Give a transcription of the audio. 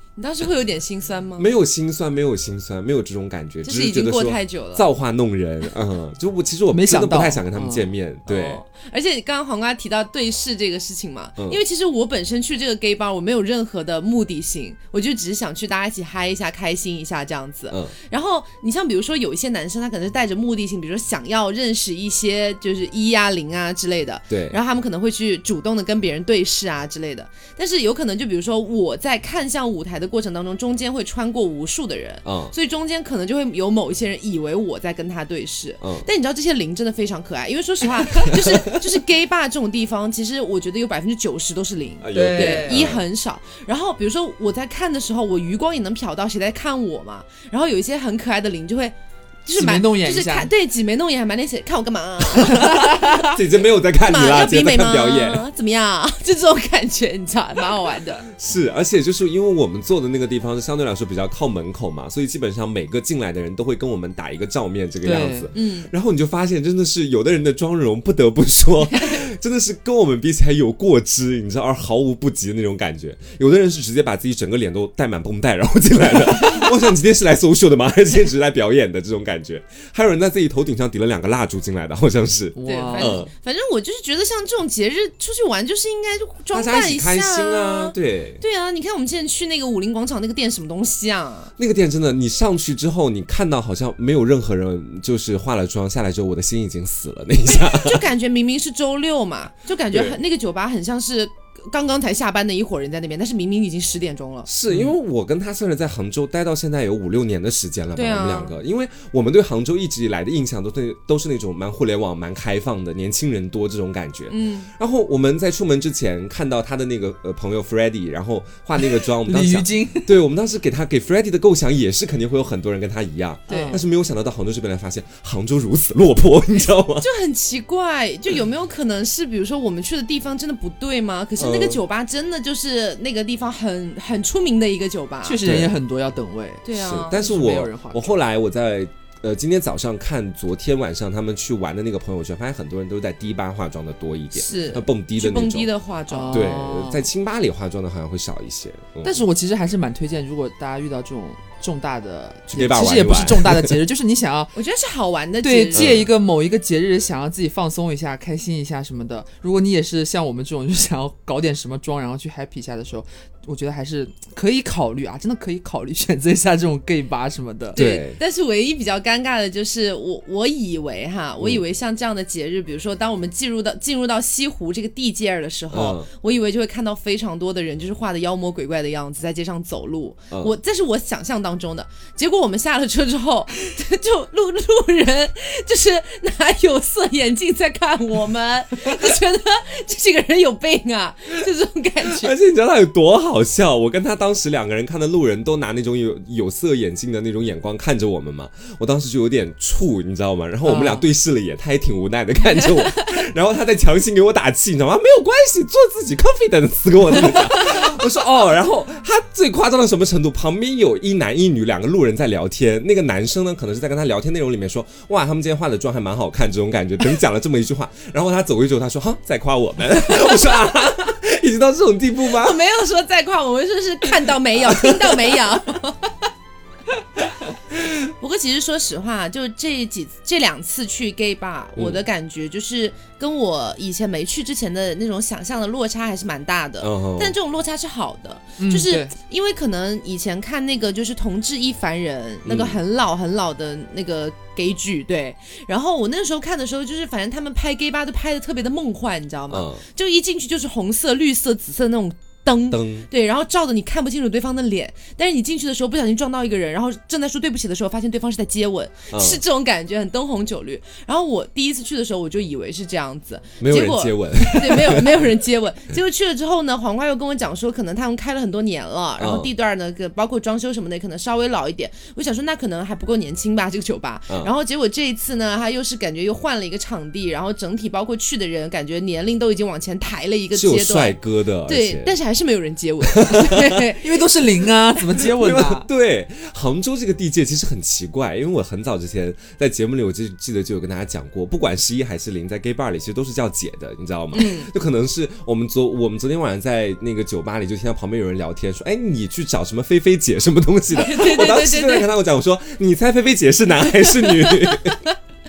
你当时会有点心酸吗？没有心酸，没有心酸，没有这种感觉，就是只是已觉经得过说太久了。造化弄人，嗯，就我其实我没真的想不到太想跟他们嗯见面，对，哦而且刚刚黄瓜提到对视这个事情嘛，嗯因为其实我本身去这个 gay bar 我没有任何的目的性，我就只是想去大家一起嗨一下、开心一下这样子。嗯然后你像比如说有一些男生，他可能是带着目的性，比如说想要认识一些就是一啊零啊之类的，对，然后他们可能会去主动的跟别人对视啊之类的。但是有可能就比如说我在看向舞台的过程当中，中间会穿过无数的人，嗯所以中间可能就会有某一些人以为我在跟他对视。嗯但你知道这些零真的非常可爱，因为说实 话，就是就是 gay bar 这种地方，其实我觉得有百分之九十都是零。啊有对点对，一嗯很少。然后比如说我在看的时候，我余光也能瞟到谁在看我嘛。然后有一些很可爱的零就会就是挤满眉弄眼一就是下看对挤眉弄眼，还满脸写看我干嘛、 姐姐没有在干看你嘛啊啦，要姐比姐在美看吗？表演。怎么样？ 就这种感觉，你知道，蛮好玩的。是，而且就是因为我们坐的那个地方是相对来说比较靠门口嘛，所以基本上每个进来的人都会跟我们打一个照面这个样子。嗯，然后你就发现，真的是有的人的妆容，不得不 说，真的是跟我们比起来有过之，你知道，而毫无不及的那种感觉。有的人是直接把自己整个脸都带满绷带，然后进 来的。我想你今天是来 social 的吗？还是今天只是来表演的这种感觉？还有人在自己头顶上顶了两个蜡烛进来的，好像是。对，哇哦反呃正反正我就是觉得像这种节日出去玩，就是应该就大装家扮一起下开心啊，。对。对啊，你看我们之前去那个武林广场那个店，什么东西啊？那个店真的，你上去之后，你看到好像没有任何人就是化了妆下来之后，我的心已经死了那一下。 就感觉明明是周六嘛，就感觉对很那个酒吧很像是刚刚才下班的一伙人在那边，但是明明已经十点钟了。是因为我跟他算是在杭州待到现在有五六年的时间了吧？嗯对啊我们两个，因为我们对杭州一直以来的印象都对都是那种蛮互联网、蛮开放的，年轻人多这种感觉。嗯，然后我们在出门之前看到他的那个呃朋友 f r e d d y 然后化那个妆，我们当时鲤鱼想，精，对我们当时给他给 f r e d d y 的构想也是肯定会有很多人跟他一样， 对嗯但是没有想到到杭州这边来发现杭州如此落魄， 你知道吗？就很奇怪，就有没有可能是，比如说我们去的地方真的不对吗？可是那个嗯酒吧真的就是那个地方很很出名的一个酒吧，确实人也很多要等位。对是啊，，但是没有我人化我后来我在呃今天早上看昨天晚上他们去玩的那个朋友圈，发现很多人都在迪吧化妆的多一点，是要蹦迪去的那蹦种。啊迪的化妆，哦对，在清吧里化妆的好像会少一些。嗯、但是我其实还是蛮推荐，如果大家遇到这种重大的，去 gay bar 其实也玩一不是玩重大的节日，就是你想要我觉得是好玩的节对，日，借一个某一个节日，想要自己放松一下、开心一下什么的。如果你也是像我们这种，就想要搞点什么妆，然后去 happy 一下的时候，我觉得还是可以考虑啊，真的可以考虑选择一下这种 gay 吧什么的。对但是唯一比较尴尬的就是我，我以为嗯哈，我以为像这样的节日，比如说当我们进入到进入到西湖这个地界儿的时候，嗯我以为就会看到非常多的人，就是画的妖魔鬼怪的样子在街上走路。嗯我这是我想象当中的。结果我们下了车之后， 就路路人就是拿有色眼镜在看我们， 就觉得这几个人有病啊，就这种感觉。而且你知道他有多好笑？我跟他当时两个人看的路人都拿那种有有色眼镜的那种眼光看着我们嘛，我当时就有点怵，你知道吗？然后我们俩嗯对视了一眼，他也挺无奈的看着我， 然后他在强行给我打气，你知道吗？啊没有关系，做自己，confidence 给我那个讲。我说哦，然后他最夸张到什么程度？旁边有一男一女两个路人在聊天，那个男生呢，可能是在跟他聊天内容里面说，哇，他们今天化的妆还蛮好看，这种感觉。等讲了这么一句话，然后他走过去之后，他说哈，在夸我们。我说啊， 已经到这种地步吗 我？没有说再夸，我们说是看到没有，听到没有。 不过其实说实话，就这几这两次去 gay bar，、嗯我的感觉就是跟我以前没去之前的那种想象的落差还是蛮大的。嗯但这种落差是好的，嗯就是对因为可能以前看那个就是《同志一凡人》那个很老很老的那个 gay 剧，对。然后我那时候看的时候，就是反正他们拍 gay 吧都拍的特别的梦幻，你知道吗？嗯，就一进去就是红色、绿色、紫色那种灯，灯对，然后照的你看不清楚对方的脸，但是你进去的时候不小心撞到一个人，然后正在说对不起的时候，发现对方是在接吻，嗯是这种感觉，很灯红酒绿。然后我第一次去的时候，我就以为是这样子， 没有人结果接吻，对，没有没有人接吻。结果去了之后呢，黄瓜又跟我讲说，可能他们开了很多年了，然后嗯地段呢，跟包括装修什么的，可能稍微老一点。我想说，那可能还不够年轻吧，这个酒吧。嗯然后结果这一次呢，他又是感觉又换了一个场地，然后整体包括去的人，感觉年龄都已经往前抬了一个是有阶帅段。哥的，而对且，但是还是没有人接吻。 对。因为都是零啊，怎么接吻因为？啊 对，杭州这个地界其实很奇怪，因为我很早之前在节目里，我就记得就有跟大家讲过，不管十一还是零，在 gay bar 里其实都是叫姐的，你知道吗？就可能是我们昨我们昨天晚上在那个酒吧里，就听到旁边有人聊天说，哎，你去找什么菲菲姐什么东西的？ 对我当时就在跟他我讲，我说你猜菲菲姐是 男还是女？